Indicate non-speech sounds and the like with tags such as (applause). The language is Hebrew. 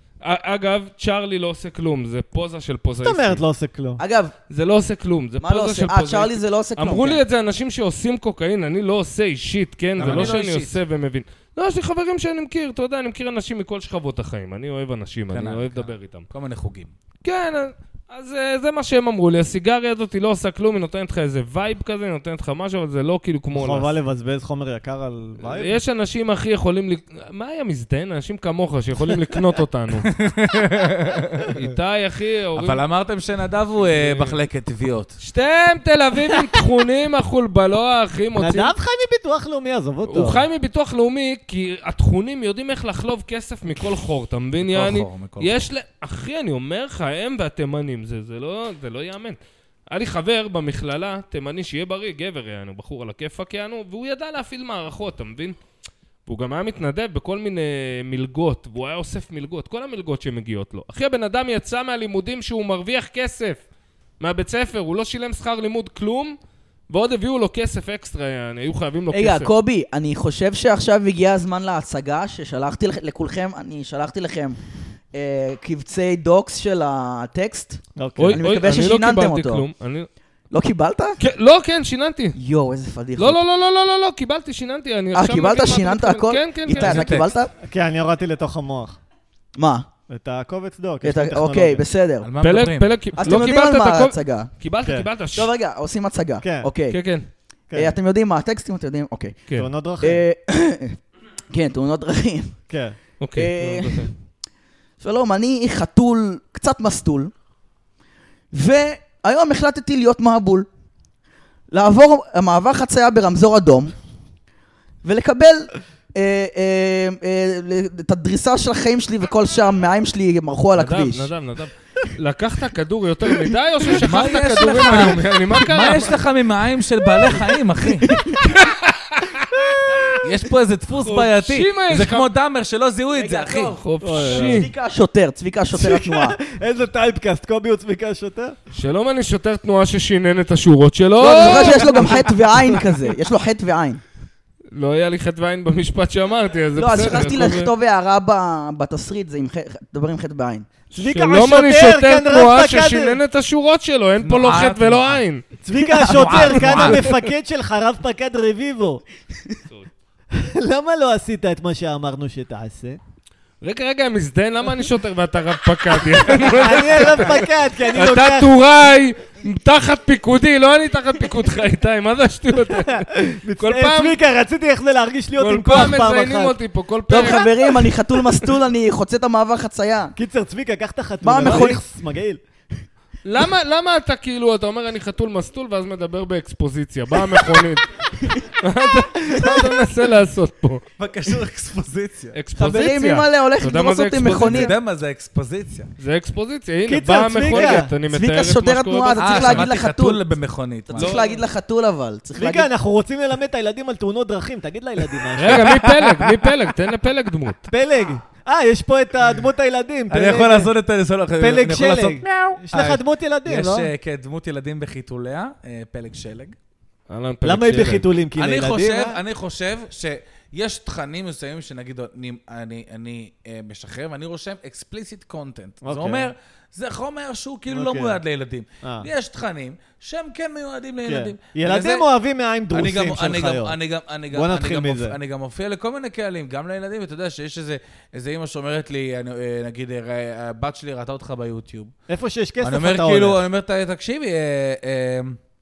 אגב, צ'ארלי לא עושה כלום, זה פוזה של זאת פוזאיסטים. אומרת לא עושה כלום. אגב, זה לא עושה כלום, זה מה לא פוזה עושה? של אה, צ'ארלי פוזאיסטים. זה לא עושה כלום. אמרו לי כן. את זה אנשים שעושים קוקאין, אני לא עושה אישית, כן? גם זה לא אני לא שאני אישית. עושה ומבין. לא, יש לי חברים שאני מכיר, אתה יודע, אני מכיר אנשים מכל שכבות החיים. אני אוהב אנשים, אני כנ"ל, אוהב כן. כנ"ל. לדבר איתם. כל מיני חוגים. כן, אז אה, זה מה שהם אמרו לי. הסיגריה הזאת היא לא עושה כלום, היא נותנת לך איזה וייב כזה, היא נותנת לך משהו, אבל זה לא כאילו כמו... חובה לעשות. לבזבז חומר יקר על וייב? יש אנשים, אחי, יכולים... לק- מה היה מזדיין? אנשים כמוך שיכולים לקנות אותנו. (laughs) איתי, אחי, הורים... אבל אמרתם שנדב הוא אה, מחלקת תביעות. שתיהם תל אביבים טחונים, החולבלוע, אחי, מוצאים... נדב חי מביטוח לאומי, עזוב אותו. הוא חי מביטוח לאומי, כי הטחונים יודעים איך לחלוב כסף מכל חור, אתה מבין, מכל יעני? חור, מכל יש ל... אחי, אני אומר לך, הם והתימנים, זה, זה, לא, זה לא יאמן. היה לי חבר במכללה, תימני שיהיה בריא, גבר יענו, בחור על הכיפאק יענו, והוא ידע להפעיל מערכות, אתה מבין? והוא גם היה מתנדב בכל מיני מלגות, והוא היה אוסף מלגות, כל המלגות שמגיעות לו. אחי, הבן אדם יצא מהלימודים שהוא מרוויח כסף מהבית ספר, הוא לא שילם שכר לימוד כלום, ועוד הביאו לו כסף אקסטרה, יעני, היו חייבים לו רגע, כסף. קובי, אני חושב שעכשיו הגיע הזמן להצגה ששלחתי לכ- לכולכם, אני שלחתי לכם אה, קבצי דוקס של הטקסט. אוקיי. אוי, אני אוי, מקווה אני לא ששיננתם קיבלתי אותו. כלום. אני- לא קיבלת? כן, לא, כן, שיננתי. יואו, איזה פדיחות. לא, לא, לא, לא, לא, לא, לא, קיבלתי, שיננתי. אני אה, עכשיו קיבלת? מגיע שיננת מהתחלה. הכל? כן, כן, איתי, אתה כן. איזה קיבלת? כן, אני הורדתי לתוך המוח. מה? את הקובץ דוק. יש את לי ה- טכנולוגיה. אוקיי, בסדר. על מה פלג, מדברים? פלג, אז לא אתם יודעים קיבלת על את מה הכל. ההצגה. קיבלת, כן. קיבלת. ש- טוב, רגע, עושים הצגה. כן. אוקיי. כן, כן, כן. אה, אתם יודעים מה הטקסטים, אתם יודעים? אוקיי. כן. תאונות דרכים. אה, (coughs) כן, תאונות דרכים. (laughs) כן. אוקיי. אה, טוב, בסדר. שלום, אני חתול קצת מסטול, והיום החלטתי להיות מבול. לעבור מעבר חצייה ברמזור אדום, ולקבל אה, אה, אה, את הדריסה של החיים שלי וכל שהמעיים שלי מרחו על הכביש. נדב, נדב, נדב. לקחת כדור יותר מדי, או ששכחת יש לך? כדורים היום? יעני, מה מה קרה? יש לך ממעיים של בעלי חיים, (laughs) אחי? יש פה איזה דפוס חופשי בעייתי. מה יש זה לך? כמו דאמר שלא זיהו את זה, אחי. חופשי. צביקה השוטר, צביקה (laughs) השוטר התנועה. איזה טייפקאסט, קובי הוא צביקה (laughs) שוטר? שלום, אני שוטר תנועה ששינן את השורות שלו. לא, אני זוכר שיש לו גם חטא ועין כזה, יש לו חטא ועין. לא היה לי חטא ועין במשפט שאמרתי, אז זה לא, אז בסדר. שכחתי הכל- לכתוב הערה ב- בתסריט, זה עם חטא, דבר עם חטא ועין. צביקה שלום, אני השוטר, שוטר כן, כאן תנועה רב פקד... ששינן את השורות שלו, אין פה לא תנועה, חטא ולא תנועה. עין. צביקה השוטר, כאן המפקד שלך, רב פקד (laughs) רביבו. למה לא עשית את מה שאמרנו שתעשה? רגע, רגע, מזדיין, למה אני שוטר ואתה רב (laughs) פקד? אני הרב פקד, כי אני אתה לוקח... טוראי, תחת פיקודי, לא אני תחת פיקודך, איתי, מה זה השטויות האלה? כל אה, פעם- צביקה, רציתי איך זה להרגיש להיות כל עם כוח פעם פעם מזיינים אחת. אותי פה, כל טוב, פרק. חברים, אני חתול מסטול, אני חוצה את המעבר חצייה. קיצר, צביקה, קח את החתול. מה המכונית? איכס, מגעיל. למה למה אתה כאילו, אתה אומר אני חתול מסטול ואז מדבר באקספוזיציה, (laughs) באה המכונית. מה אתה- מה אתה מנסה לעשות פה? מה קשור אקספוזיציה? אקספוזיציה. חברים, אימא'לה הולך אתה יודע מה לדרוס זה אותי עם אקספוזיציה? אתה מכונית. יודע מה זה אקספוזיציה? זה אקספוזיציה, הנה, קיצר, באה צביקה. המכונית, אני צביקה מתאר את שוטר מה התנועה שקורה. אתה פה. הזה. צריך להגיד אה, שמעתי לחתול. חתול במכונית. אתה מה? צריך להגיד לחתול אבל, צריך להגיד... צביקה, אנחנו רוצים ללמד את הילדים על תאונות דרכים, תגיד לילדים משהו. רגע, מי פלג? מי פלג? תן לפלג דמות. פלג. אה, יש פה את הדמות הילדים. אני פלג- יכול לעשות את הניסיון אחר. פלג שלג. יש אה, לך דמות ילדים, יש לא? אה, כן, דמות ילדים בחיתוליה, אה, פלג שלג. אהלן, פלג למה היא שלג. בחיתולים? כי אני לילדים? חושב, אה? אני חושב שיש תכנים מסוימים שנגיד אני, אני, אני אה, משחרר, ואני רושם explicit content. זה אוקיי. אומר, זה חומר שהוא כאילו לא אוקיי. מיועד לילדים. אה. יש תכנים שהם כן מיועדים כן. לילדים. ולזה- ילדים אוהבים מעיים אני גם- דרוסים של אני גם- חיות. אני גם- אני גם- בוא אני נתחיל גם מופ- מזה. אני גם מופיע לכל מיני קהלים, גם לילדים, אתה יודע שיש איזה- איזה אימא שאומרת לי, אני- אה, נגיד, אה, ראה- הבת שלי ראתה אותך ביוטיוב. איפה שיש כסף אני אתה אומר הולך. כאילו, אני אומר, "ת- תקשיבי, אה, אה,